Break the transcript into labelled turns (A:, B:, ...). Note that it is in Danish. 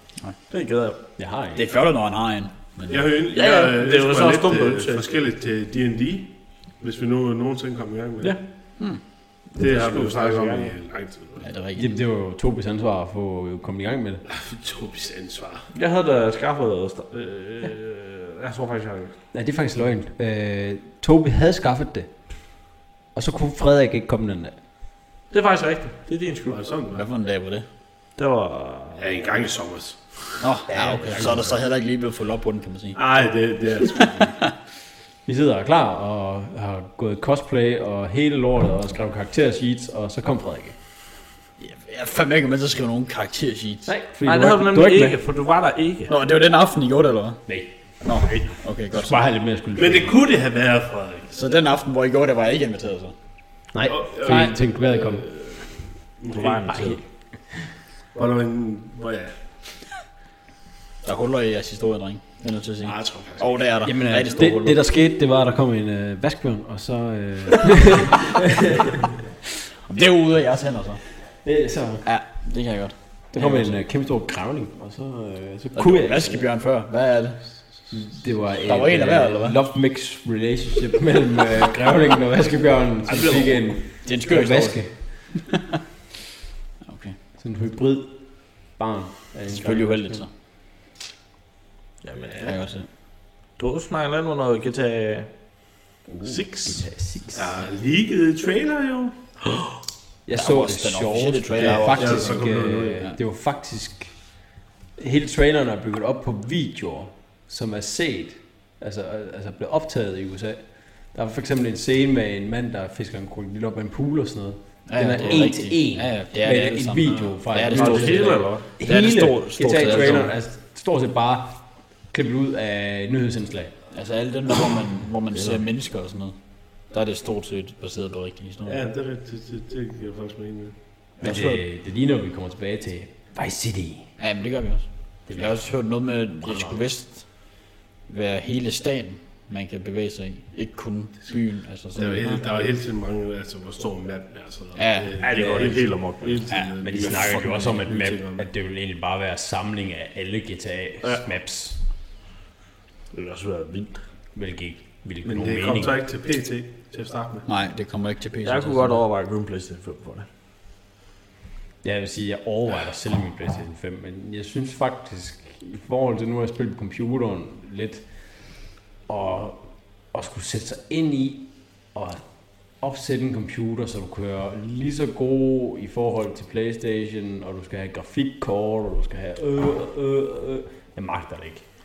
A: Nej.
B: Det gider jeg.
C: Jeg har ikke.
A: Det er flot, når han har en. Men
D: Jeg har ønsket
B: Ja, ja,
D: jeg,
B: det er
D: øh,
B: jo
D: ønsker mig
B: så også
D: lidt,
B: dumt at
D: øh,
B: ønske.
D: forskelligt til D&D, hvis vi nu nogensinde kommer i gang med
B: Ja.
D: det. Hmm. Det har
B: skal
D: vi jo
B: vi
D: snakket om
B: snakke
D: i
B: om.
D: lang tid.
A: ja, det er rigtigt.
C: Jamen, det var jo Tobis ansvar at få komme i gang med det.
D: Tobis ansvar.
B: Jeg havde da skaffet... Øh, jeg tror faktisk, jeg havde
C: Nej, det er faktisk løgn. Øh, Tobi havde skaffet det. Og så kunne Frederik ikke komme den dag.
B: Det er faktisk rigtigt. Det er din skyld.
D: Var det sådan,
A: Hvad
D: hva'?
A: for en dag var det?
B: Det var...
D: Ja, en gang i sommer.
A: Nå, ja, okay. Så er der så heller ikke lige blevet fuldt op på den, kan man sige.
D: Nej, det, det er det sgu.
C: Vi sidder og er klar og har gået cosplay og hele lortet og skrevet karakter sheets, og så kom Frederik. ikke.
A: Jeg, jeg er fandme ikke med til at skrive nogen karaktersheets.
C: fordi
B: Nej,
C: du
B: det
C: var
B: havde du
C: ikke-
B: nemlig
C: var
B: ikke,
C: med.
B: for du var der ikke.
A: Nå, det var den aften, I gjorde det, eller hvad?
C: Nej,
A: Nå, okay, godt.
C: bare have lidt mere skyld.
D: Men det kunne det have været, Frederik.
A: Så den aften, hvor I gjorde det, var jeg ikke inviteret, så?
C: Nej, fordi jeg tænkte, du gad ikke komme.
B: Du var en
D: Hvor der var en... Hvor ja.
A: Der er huller i jeres historie, dreng. Det er nødt til at sige.
D: Nej, jeg tror faktisk.
A: Åh, oh, der er der.
C: Jamen, øh,
A: Rigtig store
C: det,
A: huller.
C: det, der skete, det var, at der kom en øh, vaskebjørn, og så... Øh,
A: Det er ude af jeres hænder, så.
C: øh, så
A: Ja, det kan jeg godt.
C: der kom en øh, kæmpe stor grævling, og så, øh, så
A: Og
C: kunne
A: du
C: jeg...
A: vaskebjørn før. Hvad er det?
C: Det var, et, øh,
A: Der var en af hver, eller hvad?
C: Love mix relationship mellem øh, grævlingen og vaskebjørnen, som fik en
A: Det er en skør historie.
C: vaske.
A: Okay.
C: Sådan en hybrid barn. af en
A: Selvfølgelig uheldigt, så.
B: Jamen,
A: Det kan jeg godt se.
B: du snakker lidt om noget GTA
C: Uh,
B: 6.
D: Der er leaget trailer jo.
C: Jeg
A: Der
C: så
A: var
C: det
A: også den
C: sjovt.
A: officielle trailer,
C: det
A: der
C: var
A: var også-
C: faktisk,
D: Ja, så kom den ud,
C: øh, det var faktisk... Hele traileren er bygget op på videoer, som er set, altså, altså blev optaget i USA. Der var for eksempel en scene med en mand, der fisker en krokodil op af en pool og sådan noget.
A: Ja,
C: den
A: ja,
C: er
A: det er
C: en
A: rigtigt.
C: til en
A: Ja, ja, det er det
C: med
A: alle
C: en
A: sammen.
C: video fra
A: Det er det
C: et-
A: stort set.
B: Hele, eller hvad?
A: Det er det
C: hele
A: stort- stort set alle
C: GTA-traileren
A: sammen.
C: er stort set bare klippet ud af nyhedsindslag.
A: Altså alle dem, der, hvor man, hvor man ser mennesker og sådan noget. Der er det stort set baseret på rigtige historier.
D: Ja, det er rigtigt. Det, det, det giver faktisk mening. med.
C: Men det, det ligner, at vi kommer tilbage til Vice City.
A: Ja, men det gør vi også. Jeg har også hørt noget med, at det skulle vist være hele staten, man kan bevæge sig i. Ikke kun byen. Altså
D: Der
A: sådan
D: var, hele,
A: noget.
D: der var hele tiden mange, altså hvor stor manden er. Så
A: Ja.
B: Ja, det går helt helt amok.
D: Hele tiden,
A: Ja,
D: øh,
C: Men de
D: nye-
C: snakker jo også om, at,
D: nye
C: map,
D: ting om.
C: at det vil egentlig bare være samling af alle GTA-maps,
B: Det ville også være vildt.
C: hvilket ikke ville give
D: Men
C: nogen
D: det kom
C: mening.
D: så ikke til PT til at starte med.
A: Nej, det kommer ikke til PC.
B: Jeg kunne godt overveje at købe en PlayStation 5 for det.
C: Ja, Jeg vil sige, at jeg overvejer at sælge min PlayStation 5, men jeg synes faktisk, i forhold til nu at jeg spillet på computeren lidt, og, og skulle sætte sig ind i og opsætte en computer, så du kører lige så god i forhold til Playstation, og du skal have grafikkort, og du skal have øh, øh, øh. Jeg magter det ikke.